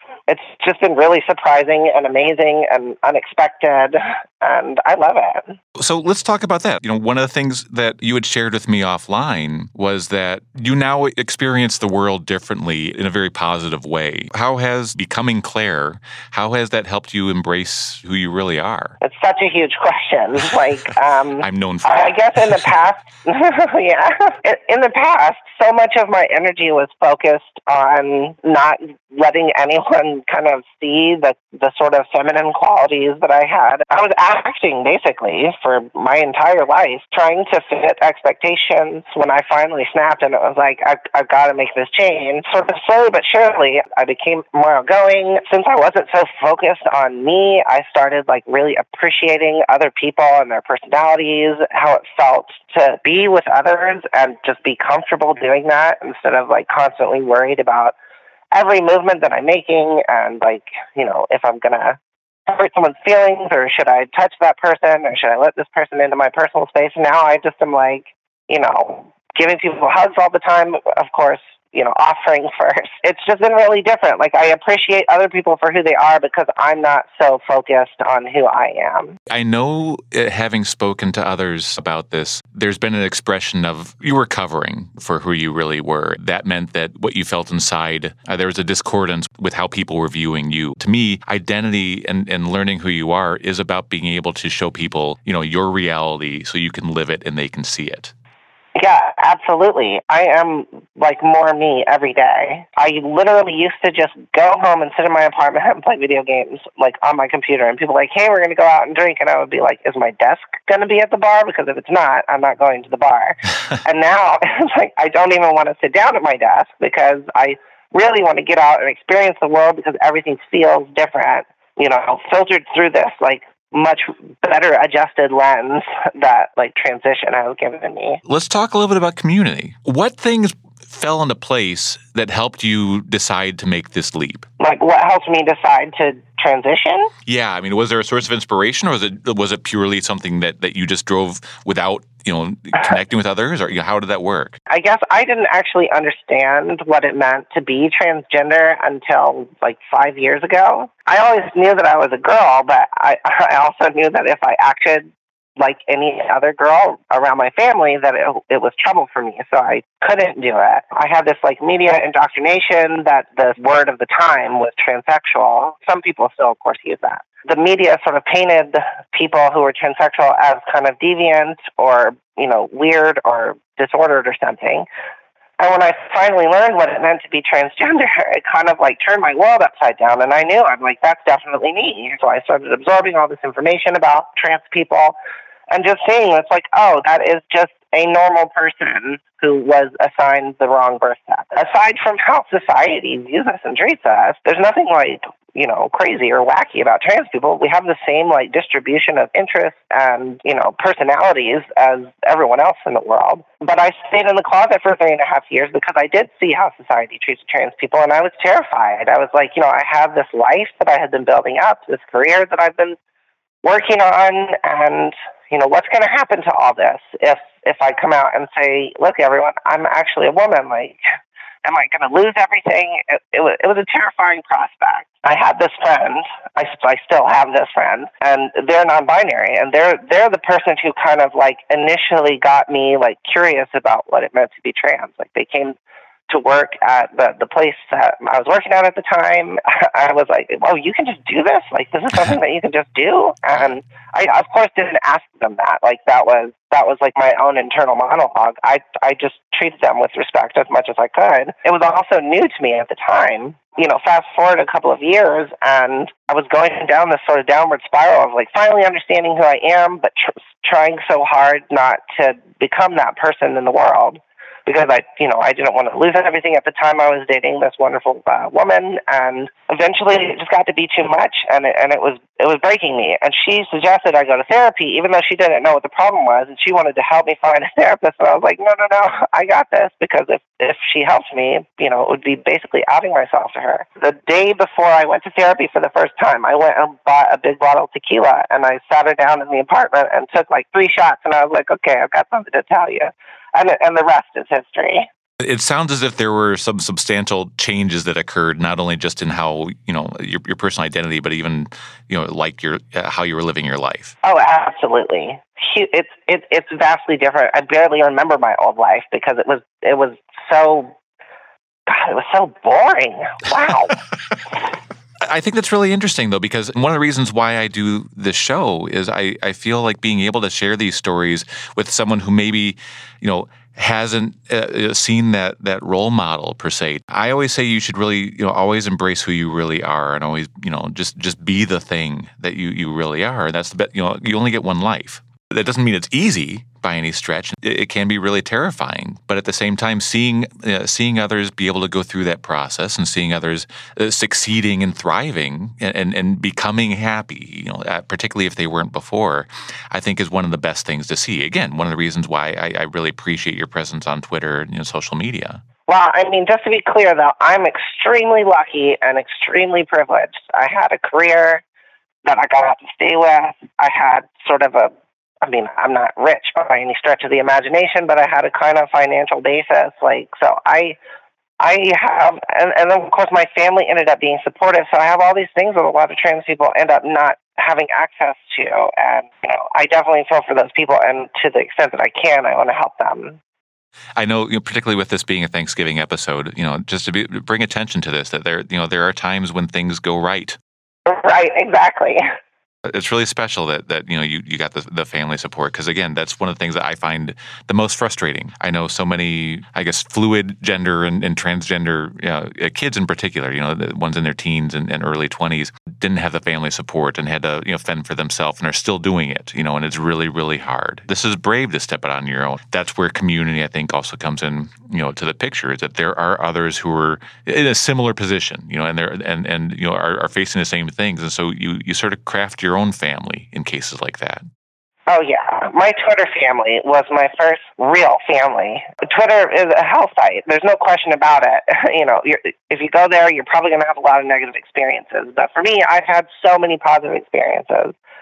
it's just been really surprising and amazing and unexpected and I love it. So let's talk about that. You know, one of the things that you had shared with me offline was that you now experience the world differently in a very positive way. How has becoming Claire, how has that helped you embrace who you really are? It's such a huge question. Like um I'm known for I guess in the past yeah. In the past, so much of my energy was focused on not letting anyone kind of see the the sort of feminine qualities that I had. I was acting basically for my entire life, trying to fit expectations. When I finally snapped and it was like, I, I've got to make this change, sort of slowly but surely, I became more outgoing. Since I wasn't so focused on me, I started like really appreciating other people and their personalities, how it felt to be with others and just be comfortable doing that instead of like constantly worried about every movement that I'm making and like, you know, if I'm gonna hurt someone's feelings or should I touch that person or should I let this person into my personal space? Now I just am like, you know, giving people hugs all the time, of course, you know, offering first. It's just been really different. Like I appreciate other people for who they are because I'm not so focused on who I am. I know uh, having spoken to others about this, there's been an expression of you were covering for who you really were. That meant that what you felt inside, uh, there was a discordance with how people were viewing you. To me, identity and, and learning who you are is about being able to show people, you know, your reality so you can live it and they can see it. Yeah, absolutely. I am like more me every day. I literally used to just go home and sit in my apartment and play video games like on my computer and people were like, "Hey, we're going to go out and drink." And I would be like, "Is my desk going to be at the bar because if it's not, I'm not going to the bar." and now it's like I don't even want to sit down at my desk because I really want to get out and experience the world because everything feels different, you know, filtered through this like much better adjusted lens that like transition has given me. Let's talk a little bit about community. What things fell into place that helped you decide to make this leap? Like what helped me decide to transition? Yeah, I mean, was there a source of inspiration, or was it was it purely something that that you just drove without you know connecting with others, or you know, how did that work? I guess I didn't actually understand what it meant to be transgender until like five years ago. I always knew that I was a girl, but I I also knew that if I acted like any other girl around my family that it, it was trouble for me. So i couldn't do it. I had this like media indoctrination that the word of the time was transsexual. Some people still of course use that. The media sort of painted people who were transsexual as kind of deviant or you know weird or disordered or something. And when I finally learned what it meant to be transgender, it kind of like turned my world upside down. And I knew I'm like, that's definitely me. So I started absorbing all this information about trans people and just seeing it's like, oh, that is just a normal person who was assigned the wrong birth sex. Aside from how society views us and treats us, there's nothing like you know crazy or wacky about trans people. We have the same like distribution of interests and you know personalities as everyone else in the world. But I stayed in the closet for three and a half years because I did see how society treats trans people, and I was terrified. I was like, you know, I have this life that I had been building up, this career that I've been working on, and you know, what's going to happen to all this if if I come out and say, look, everyone, I'm actually a woman. Like, am I going to lose everything? It, it, was, it was a terrifying prospect. I had this friend. I, I still have this friend, and they're non-binary, and they're they're the person who kind of like initially got me like curious about what it meant to be trans. Like they came to work at the the place that I was working at at the time. I was like, "Oh, you can just do this? Like, this is something that you can just do?" And I, of course, didn't ask them that. Like, that was that was like my own internal monologue. I I just treated them with respect as much as I could. It was also new to me at the time. You know, fast forward a couple of years, and I was going down this sort of downward spiral of like finally understanding who I am, but tr- trying so hard not to become that person in the world because I, you know, I didn't want to lose everything at the time. I was dating this wonderful uh, woman, and eventually it just got to be too much, and it, and it was it was breaking me. And she suggested I go to therapy, even though she didn't know what the problem was, and she wanted to help me find a therapist. And I was like, no, no, no, I got this because if if she helped me, you know, it would be basically outing myself to her. The day before I went to therapy for the first time, I went and bought a big bottle of tequila, and I sat her down in the apartment and took like three shots, and I was like, okay, I've got something to tell you and and the rest is history. It sounds as if there were some substantial changes that occurred, not only just in how you know your, your personal identity, but even you know like your uh, how you were living your life. Oh, absolutely. It's it, it's vastly different. I barely remember my old life because it was it was so God, it was so boring. Wow. I think that's really interesting though, because one of the reasons why I do this show is I, I feel like being able to share these stories with someone who maybe, you know, hasn't uh, uh, seen that that role model per se. I always say you should really, you know, always embrace who you really are and always, you know, just just be the thing that you you really are. That's the best, you know, you only get one life. That doesn't mean it's easy by any stretch. It, it can be really terrifying, but at the same time, seeing uh, seeing others be able to go through that process and seeing others uh, succeeding and thriving and, and, and becoming happy, you know, uh, particularly if they weren't before, I think is one of the best things to see. Again, one of the reasons why I, I really appreciate your presence on Twitter and you know, social media. Well, I mean, just to be clear, though, I'm extremely lucky and extremely privileged. I had a career that I got out to stay with. I had sort of a I mean, I'm not rich by any stretch of the imagination, but I had a kind of financial basis. Like, so I, I have, and, and then of course my family ended up being supportive. So I have all these things that a lot of trans people end up not having access to. And, you know, I definitely feel for those people. And to the extent that I can, I want to help them. I know, you know, particularly with this being a Thanksgiving episode, you know, just to be, bring attention to this, that there, you know, there are times when things go right. Right, exactly. It's really special that that you know you, you got the, the family support because again that's one of the things that I find the most frustrating. I know so many I guess fluid gender and, and transgender you know, uh, kids in particular, you know the ones in their teens and, and early twenties didn't have the family support and had to you know fend for themselves and are still doing it. You know, and it's really really hard. This is brave to step it on your own. That's where community I think also comes in you know to the picture is that there are others who are in a similar position. You know, and they're and and you know are, are facing the same things, and so you you sort of craft your your own family in cases like that? Oh yeah, my Twitter family was my first real family. Twitter is a hell site. There's no question about it. you know, if you go there, you're probably going to have a lot of negative experiences. But for me, I've had so many positive experiences.